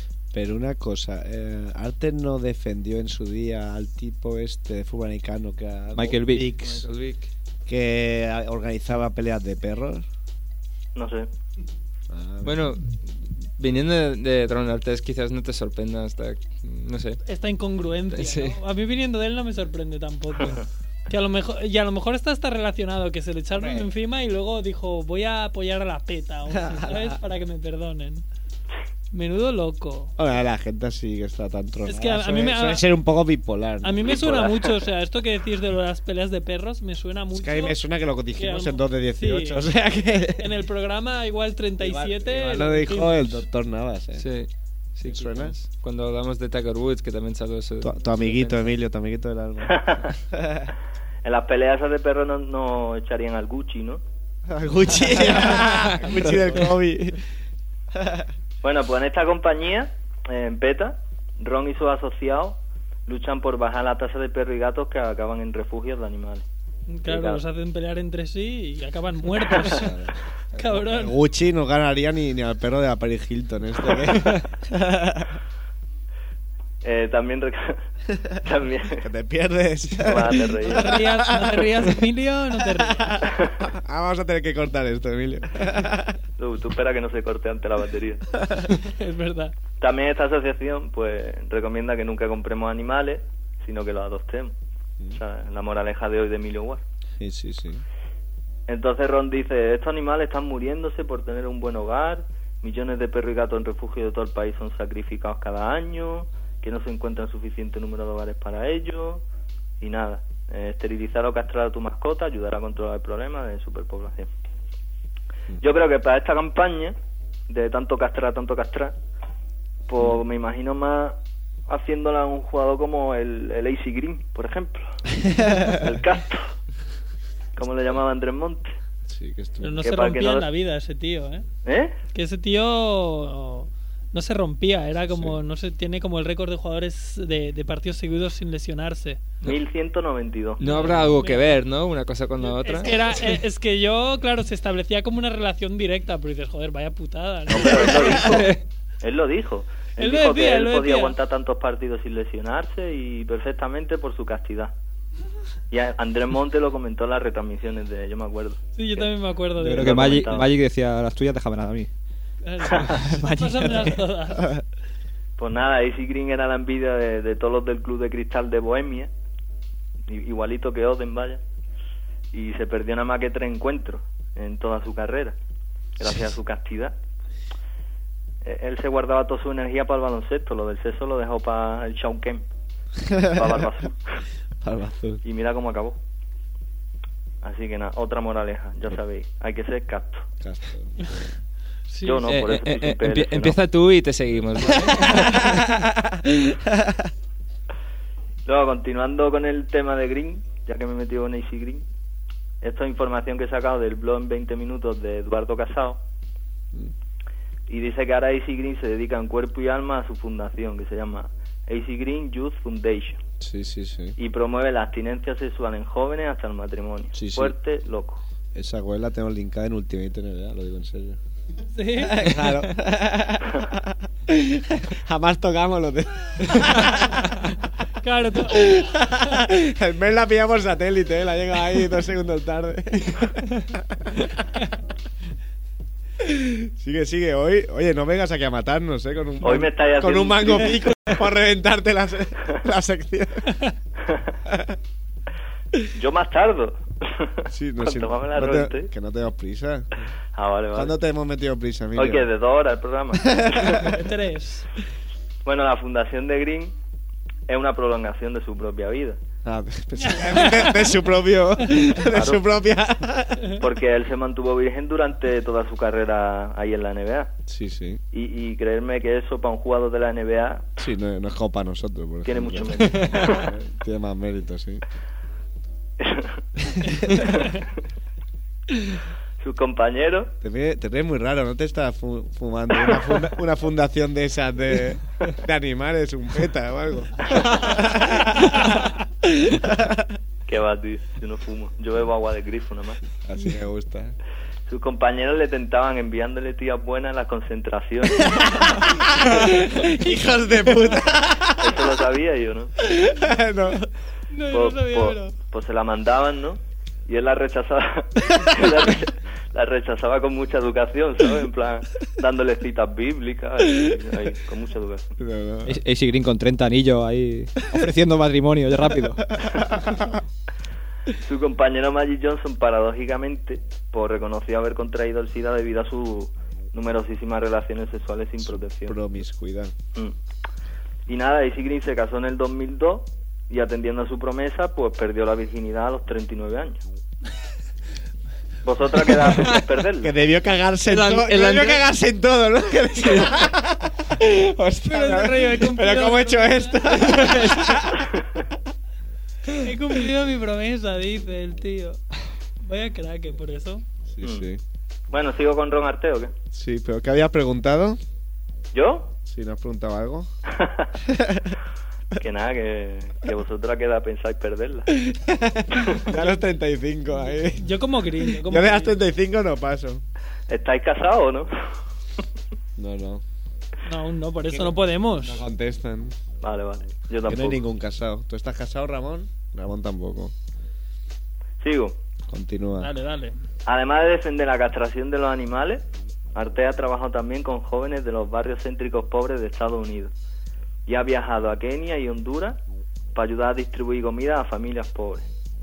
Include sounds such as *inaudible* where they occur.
Pero una cosa, eh, Arte no defendió en su día al tipo este de fútbol americano que era- Michael Vick. Vicks, Michael Vick. que eh, organizaba peleas de perros. No sé. Bueno, viniendo de, de Ron Artes, quizás no te sorprenda hasta. No sé. Esta incongruencia. Sí. ¿no? A mí viniendo de él no me sorprende tampoco. Que a lo mejor, y a lo mejor está hasta relacionado, que se le echaron encima y luego dijo, voy a apoyar a la peta, o sea, ¿sabes? Para que me perdonen. Menudo loco. Ahora la gente sí que está tan tronada. Es que a- a mí Suele- me- a- suele ser un poco bipolar. ¿no? A mí me suena mucho, o sea, esto que decís de las peleas de perros me suena mucho. que a mí me suena que lo *laughs* dijimos en 2 de 18, sí. o sea que- En el programa igual 37... Igual lo dijo el doctor Navas, ¿eh? Sí. Sí, quizás. Cuando hablamos de Tiger Woods, que también salió eso. Tu, tu amiguito, Emilio, tu amiguito del alma. En las peleas de perro no, no echarían al Gucci, ¿no? Al *laughs* Gucci. Al Gucci del Kobe. Bueno, pues en esta compañía, eh, en PETA, Ron y sus asociados luchan por bajar la tasa de perros y gatos que acaban en refugios de animales. Claro, Claro. los hacen pelear entre sí y *laughs* acaban muertos. El Cabrón. Gucci no ganaría ni, ni al perro de la Paris Hilton. *laughs* Este, ¿eh? Eh, *laughs* también... rec- también... que te pierdes. Va, te reí. No te rías, no te rías, Emilio, no te rías. *laughs* Ah, vamos a tener que cortar esto, Emilio. Tú, tú espera que no se corte ante *laughs* la batería. Es verdad. También esta asociación pues recomienda que nunca compremos animales, sino que los adoptemos. O sea, la moraleja de hoy de Emilio Ward. Sí, sí, sí. Entonces Ron dice, estos animales están muriéndose por tener un buen hogar, millones de perros y gatos en refugio de todo el país son sacrificados cada año, que no se encuentran suficiente número de hogares para ellos, y nada, eh, esterilizar o castrar a tu mascota ayudará a controlar el problema de superpoblación. Yo creo que para esta campaña, de tanto castrar, tanto castrar, pues me imagino más haciéndola un jugador como el, el AC Green, por ejemplo, el Castro, como le llamaba Andrés Monte. Sí, que Pero no Que se para que rompía no- en la vida ese tío, ¿eh? ¿Eh? Que ese tío no se rompía, era como, no sé, tiene como el récord de jugadores de, de partidos seguidos sin lesionarse. 1192. No habrá algo que ver, ¿no? Una cosa con la otra. *laughs* Es que, era, eh, es que yo, claro, se establecía como una relación directa, pero dices, joder, vaya putada. ¿no? Él lo dijo. Él, Él lo decía, dijo que él él lo podía decía. aguantar tantos partidos sin lesionarse y perfectamente por su castidad. Y a- Andrés Monte lo comentó en las retransmisiones de, yo me acuerdo. Sí, yo también me acuerdo Yo de creo que Magic, comentaba. Magic decía, las tuyas déjamelas *laughs* a mí. *laughs* Pásamelas *laughs* todas. Pues nada, AC Green era la envidia de, de todos los del Club de Cristal de Bohemia, i- igualito que Oden, vaya. Y se perdió nada más que tres encuentros en toda su carrera, gracias a su castidad. E- Él se guardaba toda su energía para el baloncesto, lo del sexo lo dejó para el Shawn Kemp, para Barbazú. Barba azul. Y mira cómo acabó. Así que nada, otra moraleja, ya sabéis, hay que ser casto. Sí. Yo no, por Eh, eso eh, eh, participé, empie- si no. empieza tú y te *laughs* seguimos. ¿vale? Luego, continuando con el tema de Green, ya que me he metido en AC Green, esta es información que he sacado del blog en 20 minutos de Eduardo Casado. Y dice que ahora AC Green se dedica en cuerpo y alma a su fundación, que se llama AC Green Youth Foundation, Sí, sí, sí. y promueve la abstinencia sexual en jóvenes hasta el matrimonio. Sí, Pues- sí. Fuerte, loco. *laughs* Esa web la tengo linkada en Ultimate NBA, lo digo en serio. Sí. *laughs* claro. Jamás tocamos los de... *laughs* *laughs* Claro, tú... El mes la pillamos satélite, ¿eh? la llega ahí dos segundos *laughs* tarde. sigue, sigue. Hoy, oye, no vengas aquí a matarnos, ¿eh? Con un, Hoy me estáis con un haciendo- mango pico por reventarte la, *laughs* se- la sección. Yo más tardo. *laughs* Sí, no, Cuanto sí, más me la no te- rolte. que no te das prisa. Ah, vale, vale. ¿Cuándo te hemos metido prisa, Emilio? Hoy que es de dos horas *laughs* el programa. *laughs* Este *laughs* Tres. Bueno, la fundación de Green es una prolongación de su propia vida. Ah, de, de su propio. De Claro. su propia. ¿Eh? Porque él se mantuvo virgen durante toda su carrera ahí en la NBA. Sí, sí. Y, y creerme que eso para un jugador de *laughs* la NBA Sí, no, no es como para nosotros. por Tiene ejemplo. mucho mérito. *laughs* Tiene más mérito, sí. *laughs* sus compañeros Te ríes, te ríes muy raro, no te estás fu- fumando una, funda- una fundación de esas de, de animales, un peta o *laughs* algo. que va tío yo no fumo yo bebo agua de grifo nada más Así me gusta. sus compañeros le tentaban enviándole tías buenas a las concentraciones *laughs* Hijos de puta. eso lo sabía yo no no. No, pues, pues- pues se la mandaban, ¿no? Y él la rechazaba. *laughs* la, re- la rechazaba con mucha educación, ¿sabes? En plan, dándole citas bíblicas, y- ahí, con mucha educación. *laughs* AC Green con 30 anillos ahí, ofreciendo matrimonio, ya rápido. Su compañero Magic Johnson, paradójicamente, por reconoció haber contraído el SIDA debido a sus numerosísimas relaciones sexuales sin protección. Promiscuidad. Mm. Y nada, Daisy Green se casó en el 2002 y atendiendo a su promesa, pues perdió la virginidad a los 39 *laughs* años. Vosotras quedasteis sin perderla. Que debió cagarse en El an- todo. el Debió Andrés- cagarse en todo, ¿no? *laughs* Hostia, ¿no? Pero ¿cómo he hecho esto? He cumplido mi promesa, dice el tío. Vaya crack, ¿eh? por eso. Sí, sí. Bueno, sigo con Ron Arte o qué? Sí, pero ¿qué habías preguntado? ¿Yo? Si nos has preguntado algo. Que nada, que, que vosotras queda pensáis perderla. Ya a los 35 ahí. Yo como Green. Yo de las 35 no paso. ¿Estáis casados o no? No, no. No, aún no, por eso no podemos. No contestan. Vale, vale. Yo Que no tampoco. hay ningún casado. ¿Tú estás casado, Ramón? Ramón tampoco. Sigo. Continúa. Dale, dale. Además de defender la castración de los animales, Arte ha trabajado también con jóvenes de los barrios céntricos pobres de Estados Unidos y ha viajado a Kenia y Honduras para ayudar a distribuir comida a familias pobres.